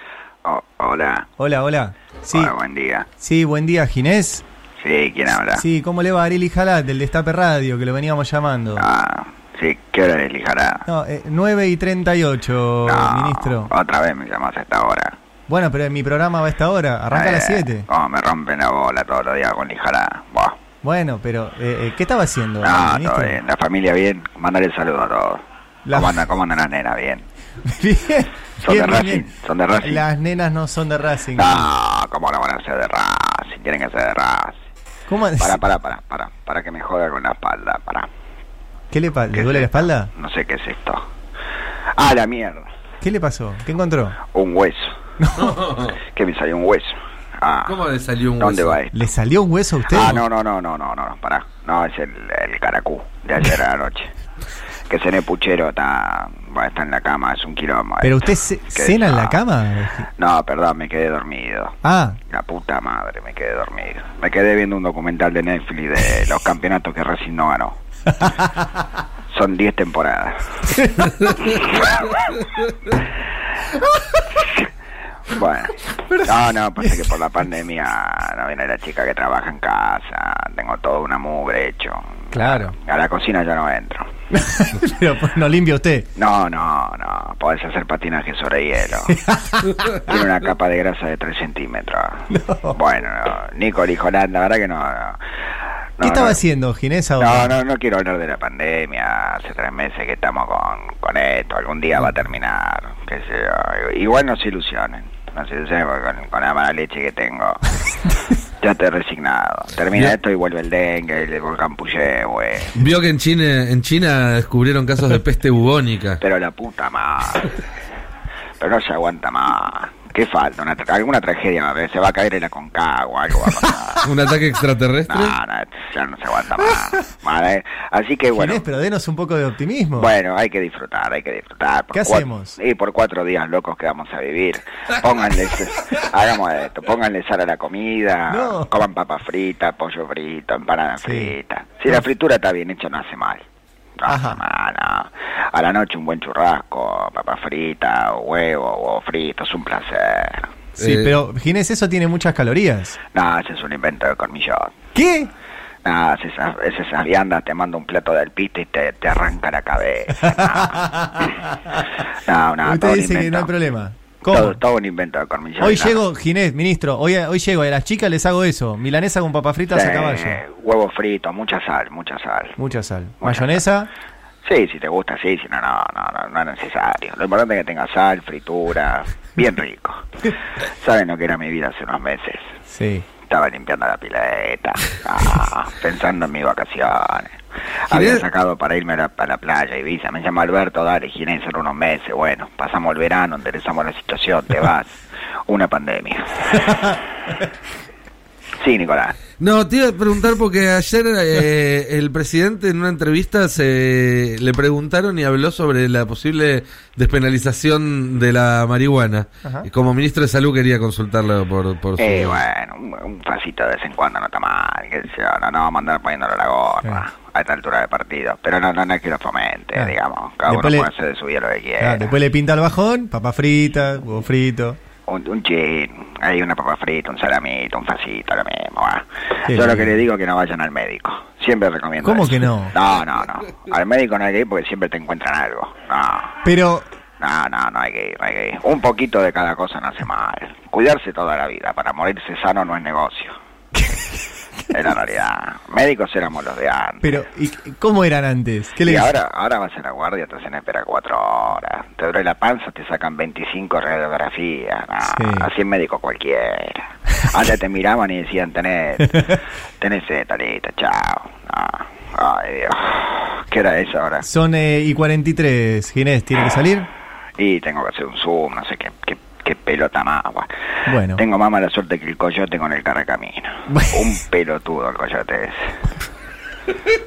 Oh, hola. Hola, hola. Sí, Hola, buen Ah. día. sí, buen día, Ginés. Sí, ¿quién habla? Sí, ¿cómo le va Ariel Jalat del Destape Radio, que lo veníamos llamando? Ah, sí, ¿qué hora es lijarada? No, eh, 9 y 38, ministro. Otra vez me llamás a esta hora. Bueno, pero mi programa va a esta hora, arranca a las Eh, 7. Cómo me rompen la bola todos los días con lijarada. Buah. Bueno, pero eh, eh, ¿qué estaba haciendo, No, ministro? todo bien. La familia bien. Mandale el saludo a todos. La- ¿Cómo, andan, ¿Cómo andan las nenas? Bien. Bien, Son de bien, bien, Racing, bien. son de Racing. Las nenas no son de Racing. No, ¿cómo no van a ser de Racing? Tienen que ser de Racing. ¿Cómo? Para, para, para, para. Para que me joda con la espalda. Para. ¿Qué le pasa? ¿Le duele la espalda? No sé qué es esto. Ah, la mierda. ¿Qué le pasó? ¿Qué encontró? Un hueso. Que me salió un hueso. Ah. ¿Cómo le salió un ¿Dónde hueso? va esto? ¿Le salió un hueso a usted? Ah, no, no, no, no, no, no, no, pará. No, es el, el caracú de ayer a la noche. Que cené puchero, está, bueno, está en la cama, es un quilombo. ¿Pero esto. usted se- Qué cena en la desastre. cama? No, perdón, me quedé dormido. Ah, La puta madre, me quedé dormido. Me quedé viendo un documental de Netflix de los campeonatos que Racing no ganó. Son 10 temporadas. bueno, no, no, pasa que por la pandemia no viene la chica que trabaja en casa. Tengo todo una mugre hecho. claro. A la cocina ya no entro. pero pues, no limpia usted. No, no, no. Podés hacer patinaje sobre hielo. Tiene una capa de grasa de 3 centímetros. Bueno, no. Nico Lijolán, la verdad que no. no. ¿Qué No, estaba no. haciendo Ginés No, ahora? no, no quiero hablar de la pandemia. Hace tres meses que estamos con, con esto. Algún día va a terminar. Qué sé yo. Igual no se ilusionen. No se ilusionen porque con, con la mala leche que tengo. ya estoy resignado. Termina esto y vuelve el dengue, el volcán Puyé, güey. Vio que en China, en China descubrieron casos de peste bubónica. Pero la puta madre. Pero no se aguanta más. ¿Qué falta? Una tra- alguna tragedia va a haber. Se va a caer en la concagua, algo va a pasar. ¿Un ataque extraterrestre? No, no, ya no se aguanta más. Vale. Así que bueno. Ginés, pero denos un poco de optimismo. Bueno, hay que disfrutar, hay que disfrutar. Por Ah. ¿Qué cua- hacemos? Y por cuatro días locos que vamos a vivir. Pónganle, hagamos esto, pónganle sal a la comida, No. coman papa frita, pollo frito, empanada Sí. frita. Si la fritura está bien hecha, no hace mal. No hace Ajá. mal, no. A la noche un buen churrasco, papa frita, huevo, huevo frito, es un placer. sí, eh. pero Ginés, eso tiene muchas calorías. No, ese es un invento de cormillón. ¿Qué? No, es esas, es esas viandas, te manda un plato del pito y te, te arranca la cabeza. No, no, no todo usted un dice que invento. no hay problema. ¿Cómo? Todo, todo un invento de cormillón. hoy no. llego, Ginés, ministro, hoy, hoy llego y a las chicas les hago eso. Milanesa con papas fritas Sí, a caballo. Huevo frito, mucha sal, mucha sal. Mucha sal. Mucha Mayonesa. Sí, si te gusta, sí, si no, no, no, no, no es necesario. Lo importante es que tenga sal, fritura, bien rico. ¿Saben lo que era mi vida hace unos meses? Sí. Estaba limpiando la pileta, ah, pensando en mis vacaciones. Había Ginés- sacado para irme a la, a la playa Ibiza. Me llama Alberto, dale, Ginés, en unos meses. Bueno, pasamos el verano, enderezamos la situación, te vas. Una pandemia. Sí, Nicolás. No, te iba a preguntar porque ayer eh, el presidente en una entrevista se le preguntaron y habló sobre la posible despenalización de la marihuana. Ajá. Y como ministro de Salud quería consultarlo por, por su... Eh, bueno, un, un pasito de vez en cuando no está mal, qué sé yo, no, no vamos a andar poniéndole la gorra a esta altura de partido. Pero no, no, no es que lo fomente, Ah. digamos. Cada Después uno le- puede hacer de su vida lo que quiera. Ah, después le pinta el bajón, papas fritas, huevo frito. Un, un chin, hay una papa frita, un salamito, un facito, lo mismo. va. Qué Yo lo lindo. que le digo es que no vayan al médico. Siempre recomiendo ¿Cómo eso. que no? No, no, no. Al médico no hay que ir porque siempre te encuentran algo. No. Pero, No, no, no hay que ir, no hay que ir. Un poquito de cada cosa no hace mal. Cuidarse toda la vida, para morirse sano no es negocio. es la realidad. Médicos éramos los de antes. pero, ¿y cómo eran antes? ¿Qué y le dice? ahora, ahora vas a la guardia, te hacen esperar cuatro horas. Te duele la panza, te sacan 25 radiografías. No, Sí. Así es médico cualquiera. Antes te miraban y decían, tenés, tenés esta, listo, chao. No. Ay, Dios. ¿Qué era eso ahora? Son eh, y 43, Ginés, ¿tiene que salir? Y tengo que hacer un zoom, no sé qué, qué, qué pelota más. guau. Bueno. Tengo más mala suerte que el coyote con el carracamino. Bueno. un pelotudo el coyote ese.